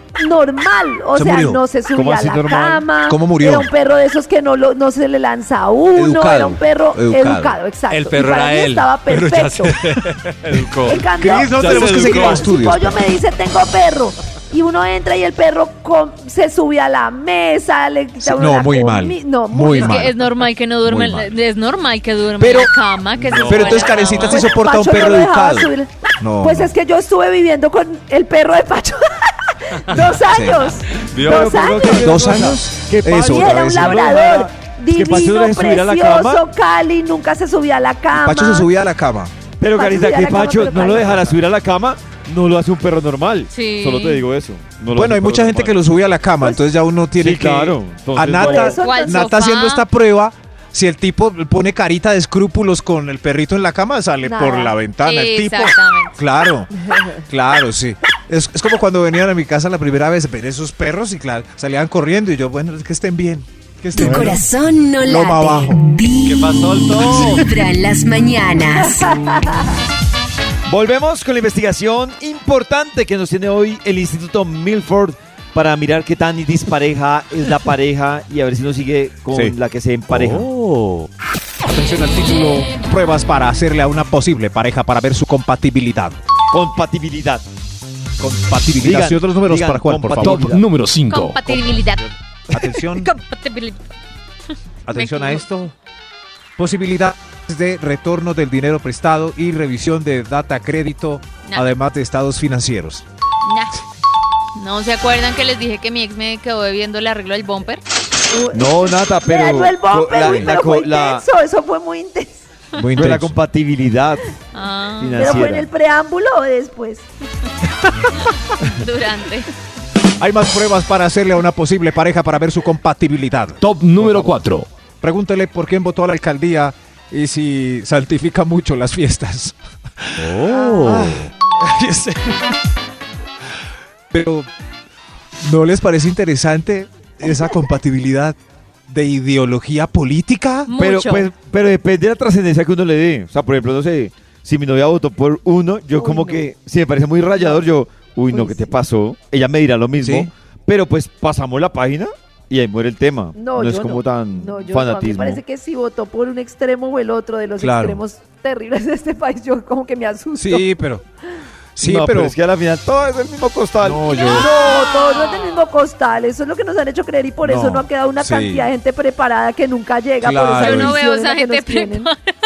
normal, o Se sea, murió. no se ¿Cómo subía a así la normal? cama. ¿Cómo murió? Era un perro de esos que no lo, no se le lanza a uno, Educado, era un perro educado, educado. exacto. El Y perro para era mí él. estaba pero ya perfecto. se educó. En cambio, Ya se educó. mi pollo me dice, tengo perro. Y uno entra y el perro com- se sube a la mesa, le quita Sí, uno no, la muy comi- mal, No, muy mal. mal. Es normal que no duerma, en la- es normal que duerma Pero- en la cama, que se Pero vaya entonces Karencita a la cama. sí soporta a un Pacho no perro lo dejaba educado. subir. No, Pues no. es que yo estuve viviendo con el perro de Pacho dos años. Vio. Dos Pero, pero, años. ¿qué ¿Dos años? ¿Qué pasa? Eso, Y otra era un vez. labrador. Que Pacho Divino, no se subiera a la precioso, cama. Cali, nunca se subía a la cama. Pacho se subía a la cama. Pero Pacho Carita, subía a que la cama, Pacho pero no lo Pacho- dejará subir a la cama, no lo hace un perro normal. Sí. Solo te digo eso. No lo hace Bueno, hay un perro mucha gente normal. que lo sube a la cama, Pues, entonces ya uno tiene Sí, que. claro. a Entonces, bueno. Nata, O al Nata sofá. haciendo esta prueba, si el tipo pone carita de escrúpulos con el perrito en la cama, sale Nada. por la ventana. El tipo. Exactamente. Claro, claro, sí. Es, es como cuando venían a mi casa la primera vez, ver esos perros y claro, salían corriendo y yo, bueno, es que estén bien. Que estén Tu bien. corazón no Loma late. abajo. ¿Qué pasó, Vibra en las mañanas. Volvemos con la investigación importante que nos tiene hoy el Instituto Milford para mirar qué tan dispareja es la pareja y a ver si nos sigue con Sí. Oh. la que se empareja. Atención al título, pruebas para hacerle a una posible pareja para ver su compatibilidad. Compatibilidad. Compatibilidad. Digan, ¿Y otros números digan, para Juan, por favor? compatibilidad. Top número 5. Compatibilidad. Atención, Compatibilidad. atención a esto. Posibilidades de retorno del dinero prestado y revisión de data crédito, No. además de estados financieros. Nah. No se acuerdan que les dije que mi ex me quedó debiendo el arreglo del bumper. No, Nata, Me pero. dañó el co- bumper, la- uy, la pero fue co- la- intenso, eso fue muy intenso. Muy pero la intenso. compatibilidad Ah, ¿Pero fue en financiera. el preámbulo o después? durante. Hay más pruebas para hacerle a una posible pareja para ver su compatibilidad. Top número 4. Pregúntele por quién votó a la alcaldía y si santifica mucho las fiestas. Oh. Pero, ¿no les parece interesante esa compatibilidad de ideología política? Pero, pues, pero depende de la trascendencia que uno le dé. O sea, por ejemplo, no sé, si mi novia votó por uno, yo como que, si me parece muy rayador, yo, uy, no, ¿qué te pasó? Ella me dirá lo mismo. Sí. Pero pues pasamos la página y ahí muere el tema. No, No, yo es como no. tan No, yo no. A mí me fanatismo. parece que si votó por un extremo o el otro de los Claro. extremos terribles de este país, yo como que me asusto. Sí, pero. Sí, No, pero. pero es que a la final todo es el mismo costal. No, yo- No, todos no es del mismo costal. Eso es lo que nos han hecho creer y por No, eso no ha quedado una sí. cantidad de gente preparada que nunca llega. Por Claro. esa Yo no veo visión en la esa que nos gente tienen.